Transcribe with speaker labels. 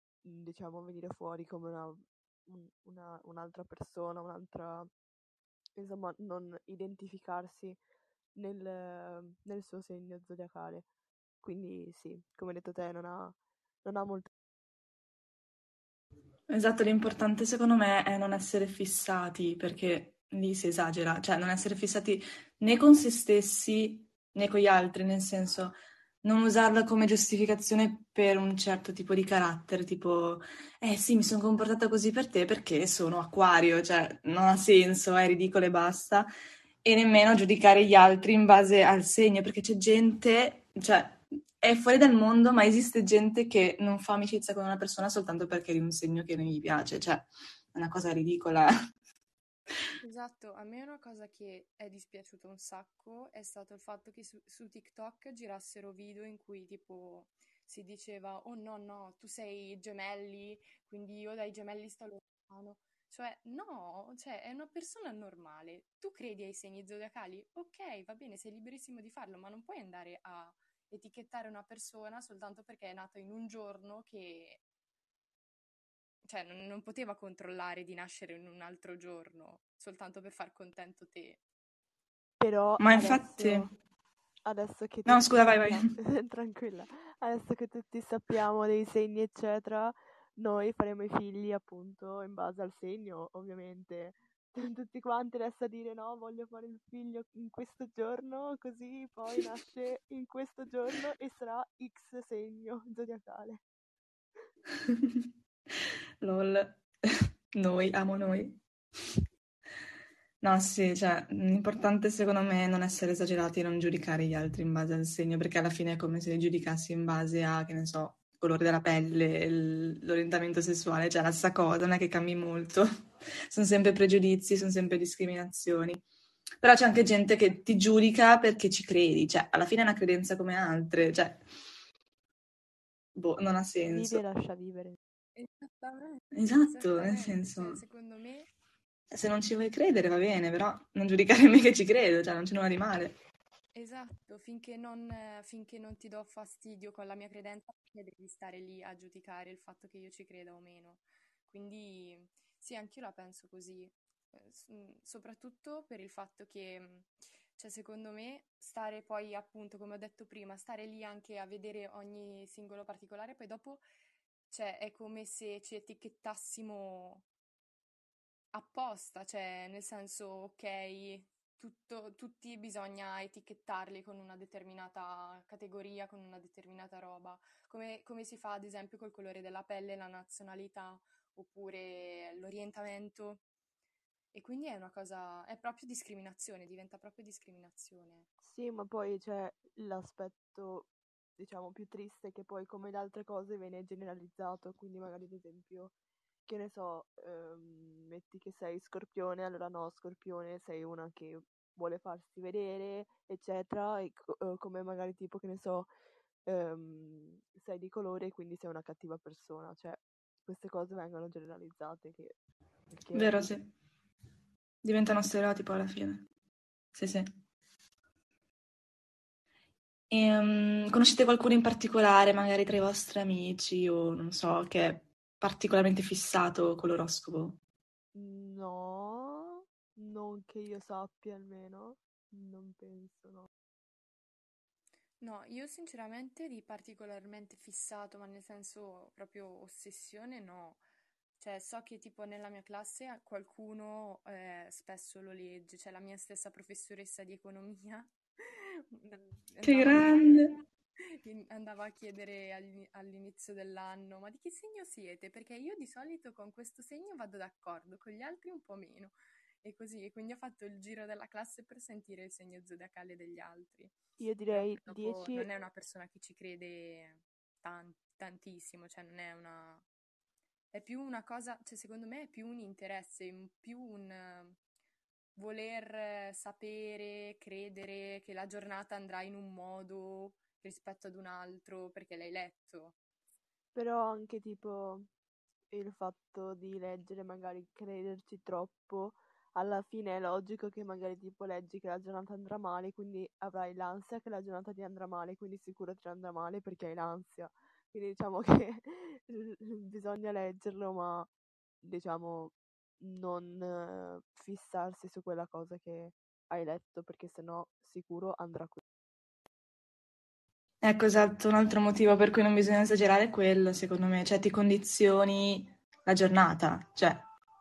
Speaker 1: diciamo, venire fuori come una, una, un'altra persona, un'altra, insomma, non identificarsi nel, nel suo segno zodiacale. Quindi sì, come detto te, non ha, non ha molto
Speaker 2: Esatto, l'importante secondo me è non essere fissati, perché lì si esagera, cioè non essere fissati né con se stessi né con gli altri, nel senso non usarla come giustificazione per un certo tipo di carattere, tipo, eh sì, mi sono comportata così per te perché sono acquario, cioè non ha senso, è ridicolo e basta, e nemmeno giudicare gli altri in base al segno, perché c'è gente, cioè è fuori dal mondo, ma esiste gente che non fa amicizia con una persona soltanto perché è un segno che non gli piace, cioè è una cosa ridicola.
Speaker 3: Esatto, a me una cosa che è dispiaciuta un sacco è stato il fatto che su, su TikTok girassero video in cui tipo si diceva oh no no, tu sei gemelli, quindi io dai gemelli sto lontano. Cioè, no, cioè, è una persona normale. Tu credi ai segni zodiacali? Ok, va bene, sei liberissimo di farlo, ma non puoi andare a etichettare una persona soltanto perché è nata in un giorno che cioè non, non, poteva controllare di nascere in un altro giorno soltanto per far contento te.
Speaker 1: Però
Speaker 2: Ma
Speaker 1: adesso,
Speaker 2: infatti
Speaker 1: adesso che
Speaker 2: No, scusa, vai, vai.
Speaker 1: tranquilla. Adesso che tutti sappiamo dei segni eccetera, noi faremo i figli appunto in base al segno, ovviamente tutti quanti adesso a dire no, voglio fare il figlio in questo giorno, così poi nasce in questo giorno e sarà X segno zodiacale.
Speaker 2: Lol, noi, amo noi. No, sì, cioè, l'importante secondo me è non essere esagerati e non giudicare gli altri in base al segno, perché alla fine è come se li giudicassi in base a, che ne so, colore della pelle, l'orientamento sessuale, cioè la stessa cosa, non è che cambi molto sono sempre pregiudizi, sono sempre discriminazioni. Però c'è anche gente che ti giudica perché ci credi, cioè alla fine è una credenza come altre, cioè boh, non ha senso.
Speaker 1: Vive e lascia vivere.
Speaker 3: Esattamente.
Speaker 2: Esatto,
Speaker 3: esattamente.
Speaker 2: nel senso...
Speaker 3: Cioè, secondo me...
Speaker 2: Se non ci vuoi credere va bene, però non giudicare me che ci credo, cioè non c'è nulla di male.
Speaker 3: Esatto, finché non, finché non ti do fastidio con la mia credenza, devi stare lì a giudicare il fatto che io ci creda o meno. Quindi sì, anch'io la penso così, eh, mm, soprattutto per il fatto che, mm, cioè, secondo me, stare poi, appunto, come ho detto prima, stare lì anche a vedere ogni singolo particolare, poi dopo, cioè, è come se ci etichettassimo apposta, cioè, nel senso, ok, tutto, tutti bisogna etichettarli con una determinata categoria, con una determinata roba, come, come si fa ad esempio col colore della pelle, la nazionalità oppure l'orientamento. E quindi è una cosa, è proprio discriminazione, diventa proprio discriminazione.
Speaker 1: Sì, ma poi c'è l'aspetto, diciamo, più triste che poi come le altre cose viene generalizzato, quindi magari ad esempio, che ne so, ehm, metti che sei scorpione, allora no, scorpione sei una che vuole farsi vedere, eccetera, e co- eh, come magari tipo, che ne so, ehm, sei di colore e quindi sei una cattiva persona, cioè queste cose vengono generalizzate. Che,
Speaker 2: perché... Vero, sì. Diventano stereotipo alla fine. Sì, sì. E, um, conoscete qualcuno in particolare, magari tra i vostri amici o non so, che particolarmente fissato con l'oroscopo?
Speaker 1: No, non che io sappia almeno, non penso, no.
Speaker 3: No, io sinceramente di particolarmente fissato, ma nel senso proprio ossessione, no. Cioè, so che tipo nella mia classe qualcuno eh, spesso lo legge, cioè la mia stessa professoressa di economia
Speaker 2: Che
Speaker 3: andava,
Speaker 2: grande!
Speaker 3: Andava a chiedere all'ini- all'inizio dell'anno, ma di che segno siete? Perché io di solito con questo segno vado d'accordo, con gli altri un po' meno. E così, e quindi ho fatto il giro della classe per sentire il segno zodiacale degli altri.
Speaker 1: Io direi
Speaker 3: poi dopo
Speaker 1: 10,
Speaker 3: non è una persona che ci crede tan- tantissimo, cioè non è una... È più una cosa, cioè secondo me è più un interesse, più un voler sapere, credere che la giornata andrà in un modo rispetto ad un altro perché l'hai letto.
Speaker 1: però anche tipo il fatto di leggere, magari crederci troppo, alla fine è logico che magari tipo leggi che la giornata andrà male, quindi avrai l'ansia che la giornata ti andrà male, quindi sicuro ti andrà male perché hai l'ansia. Quindi diciamo che bisogna leggerlo, ma diciamo non eh, fissarsi su quella cosa che hai letto, perché sennò sicuro andrà così.
Speaker 2: Ecco, esatto, un altro motivo per cui non bisogna esagerare è quello, secondo me, cioè ti condizioni la giornata, cioè